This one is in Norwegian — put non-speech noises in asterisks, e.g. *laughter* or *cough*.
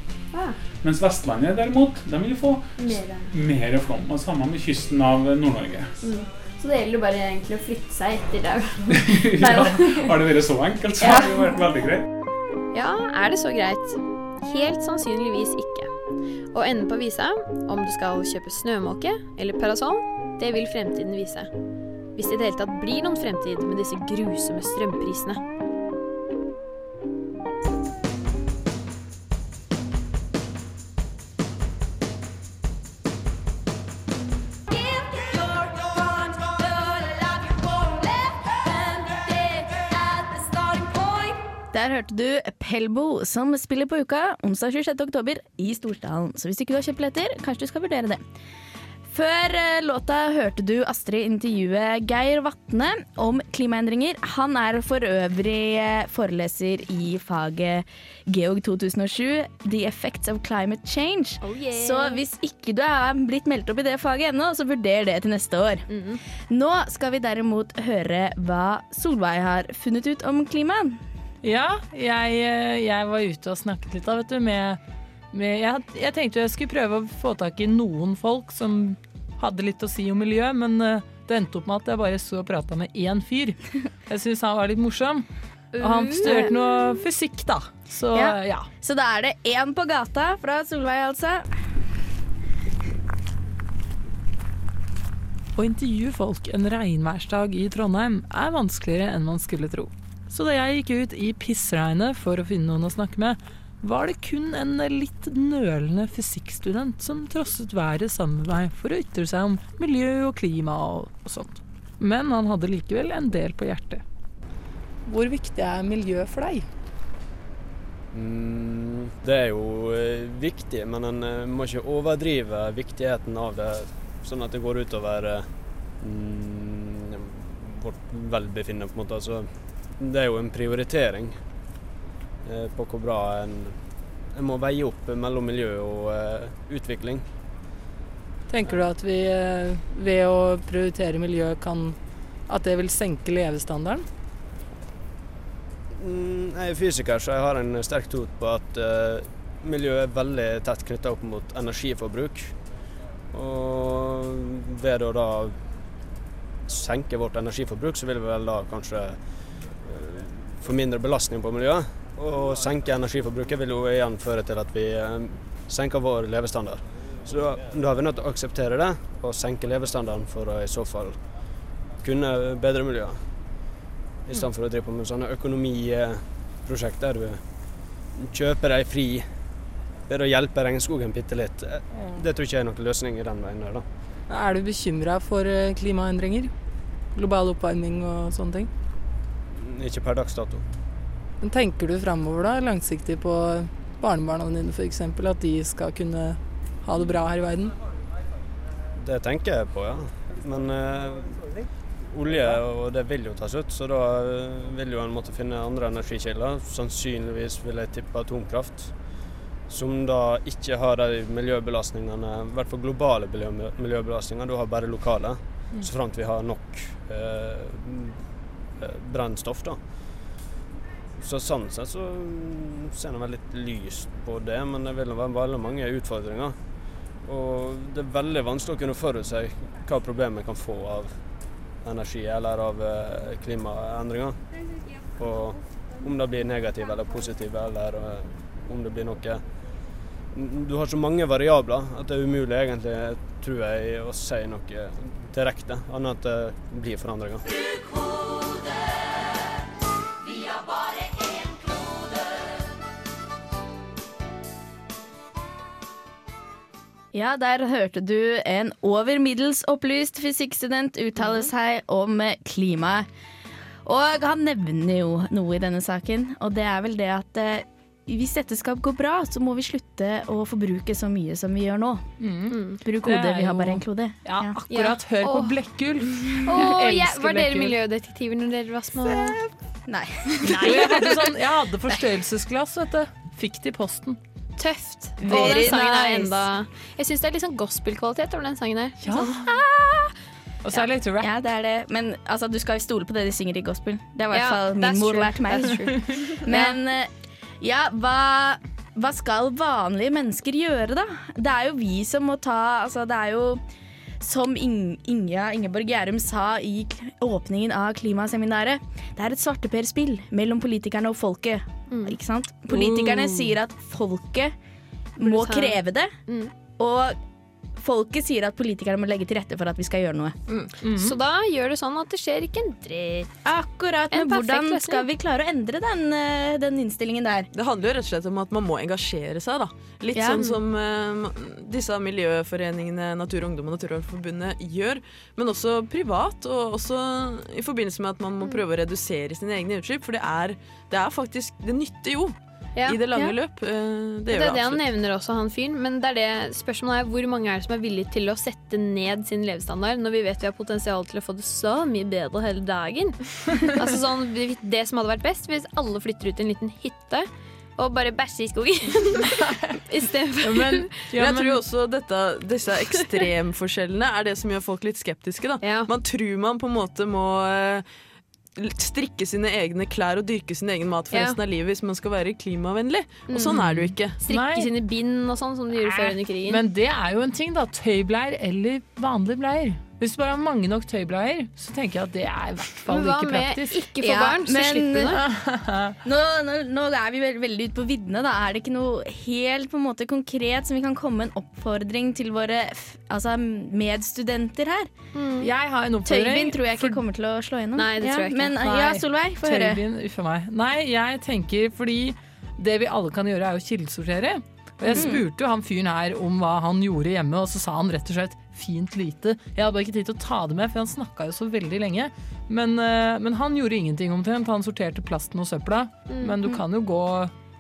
Ah. Mens Vestlandet derimot, de vil få Mer. mer flom. Og samme med kysten av Nord-Norge. Mm. Så det gjelder jo bare egentlig å flytte seg etter det. *laughs* ja, har det vært så enkelt, så Ja. *laughs* har det vært veldig greit. Ja, er det så greit? Helt sannsynligvis ikke. Og enden på visa, om du skal kjøpe snømåke eller parasoll, det vil fremtiden vise. Hvis det i det hele tatt blir noen fremtid med disse grusomme strømprisene. Der hørte du Pelbo, som spiller på Uka onsdag 26. oktober i Storsdalen. Så hvis ikke du har kjøpt billetter, kanskje du skal vurdere det. Før eh, låta hørte du Astrid intervjue Geir Vatne om klimaendringer. Han er for øvrig eh, foreleser i faget Geog 2007, The Effects of Climate Change. Oh yeah. Så hvis ikke du er blitt meldt opp i det faget ennå, så vurder det til neste år. Mhm. Nå skal vi derimot høre hva Solveig har funnet ut om klimaet. Ja, jeg, eh, jeg var ute og snakket litt da, vet du, med, med jeg, jeg tenkte jeg skulle prøve å få tak i noen folk som hadde litt å si om miljø, men eh, det endte opp med at jeg bare så og prata med én fyr. Jeg syns han var litt morsom. Og han studerte noe fysikk, da. Så Ja. ja. Så da er det én på gata fra Solveig, altså. Å intervjue folk en regnværsdag i Trondheim er vanskeligere enn man skulle tro. Så da jeg gikk ut i pissregnet for å finne noen å snakke med, var det kun en litt nølende fysikkstudent som trosset været sammen med meg for å ytre seg om miljø og klima og, sånt. Men han hadde likevel en del på hjertet. Hvor viktig er miljø for deg? Mm, det er jo eh, viktig, men en eh, må ikke overdrive viktigheten av det, sånn at det går utover eh, mm, vårt velbefinnende, på en måte. Altså, det er jo en prioritering eh, på hvor bra en, en må veie opp mellom miljø og eh, utvikling. Tenker du at vi eh, ved å prioritere miljø kan At det vil senke levestandarden? Mm, Jeg er fysiker, så jeg har en sterk tro på at eh, miljø er veldig tett knytta opp mot energiforbruk. Og ved å da senke vårt energiforbruk, så vil vi vel da kanskje få mindre belastning på miljøet. Og senke energiforbruket vil jo igjen føre til at vi eh, senker vår levestandard. Så da, da er vi nødt til å akseptere det og senke levestandarden for å i så fall kunne bedre miljøet. For å drive på med sånne økonomiprosjekt der du kjøper deg fri ved å hjelpe regnskogen bitte litt. Det tror ikke jeg er noen løsning i den veien der, da. Er du bekymra for eh, klimaendringer? Global oppvarming og sånne ting? Ikke per dags dato. Men tenker du framover da, langsiktig på barnebarna dine f.eks., at de skal kunne ha det bra her i verden? Det tenker jeg på, ja. Men eh, olje og det vil jo tas ut, så da eh, vil jo en måtte finne andre energikilder. Sannsynligvis vil jeg tippe atomkraft. Som da ikke har de miljøbelastningene, i hvert fall globale miljøbelastninger. Du har bare lokale. Så framt vi har nok eh, brennstoff, da. Så sånn sett så ser jeg vel litt lyst på det, men det vil være veldig mange utfordringer. Og det er veldig vanskelig å kunne forutse hva problemet kan få av energi eller av eh, klimaendringer. Og om det blir negative eller positive, eller eh, om det blir noe Du har så mange variabler at det er umulig egentlig, tror jeg, å si noe direkte, annet at det blir forandringer. Ja, der hørte du en over middels opplyst fysikkstudent uttale seg om klimaet. Og han nevner jo noe i denne saken, og det er vel det at eh, hvis dette skal gå bra, så må vi slutte å forbruke så mye som vi gjør nå. Bruk Det hodet, er vi har bare en klode. Ja, akkurat. Hør på Åh. Blekkulf. *laughs* Åh, ja, var dere miljødetektiver når dere var små? Nei. Nei. jeg hadde, sånn, jeg hadde *laughs* forstørrelsesglass, vet du. Fikk det i posten. Tøft. Og Very den sangen er nice. enda Jeg syns det er litt sånn gospel-kvalitet over den sangen her. Ja. Sånn, Og så er det litt rap. Ja, det er det. Men altså, du skal jo stole på det de synger i gospel. Det har i hvert fall min mor true. lært meg. *laughs* Men eh, ja, hva, hva skal vanlige mennesker gjøre, da? Det er jo vi som må ta Altså, det er jo som Ing Inga Ingeborg Gjærum sa i åpningen av klimaseminaret, det er et svarteperspill mellom politikerne og folket. Mm. Ikke sant? Politikerne mm. sier at folket må kreve det, Mm. og folket sier at politikerne må legge til rette for at vi skal gjøre noe. Så da gjør det sånn at det skjer ikke en dritt. Akkurat, men hvordan løsning. skal vi klare å endre den, eh, den innstillingen der? Det handler jo rett og slett om at man må engasjere seg. da. Litt Ja. sånn som uh, disse miljøforeningene Natur og Ungdom og Naturvernforbundet gjør. Men også privat, og også i forbindelse med at man må prøve å redusere sine egne utslipp. For det er, det er faktisk Det nytter jo Ja. i det lange Ja. løp. Eh, det Det er det det han nevner også, han fyren. Men det er det spørsmålet er hvor mange er det som er villige til å sette ned sin levestandard, når vi vet vi har potensial til å få det så mye bedre hele dagen. *laughs* altså sånn, Det som hadde vært best, hvis alle flytter ut i en liten hytte og bare bæsje i skogen. *laughs* Istedenfor Men, Men jeg tror jo også dette, disse ekstremforskjellene er det som gjør folk litt skeptiske. da. Ja. Man tror man på en måte må eh, strikke sine egne klær og dyrke sin egen mat for Ja. resten av livet hvis man skal være klimavennlig. Og sånn er det jo ikke. strikke Nei. sine bind og sånn, som de gjorde før under krigen. men det er jo en ting, da. Tøybleier eller vanlige bleier. Hvis du bare har mange nok tøybleier, så tenker jeg at det er i hvert fall Men hva med praktisk. ikke få Ja, barn, så men- slipper du det? *laughs* Nå, nå, nå er vi veld, veldig ute på viddene. Da er det ikke noe helt på en måte konkret som vi kan komme med en oppfordring til våre f- altså, medstudenter her. Jeg har en oppfordring. Tøybind tror jeg ikke kommer til å slå gjennom. Nei, det tror jeg ikke. Men Nei. ja, Solveig, få høre. Tøybind, uff a meg. Nei, jeg tenker fordi det vi alle kan gjøre er å kildesortere. Og jeg spurte jo han fyren her om hva han gjorde hjemme, og så sa han rett og slett fint lite. Jeg hadde bare ikke tid til å ta det med, for han snakka jo så veldig lenge. Men, eh, men han gjorde ingenting omtrent. Han sorterte plasten og søpla. Men du kan jo gå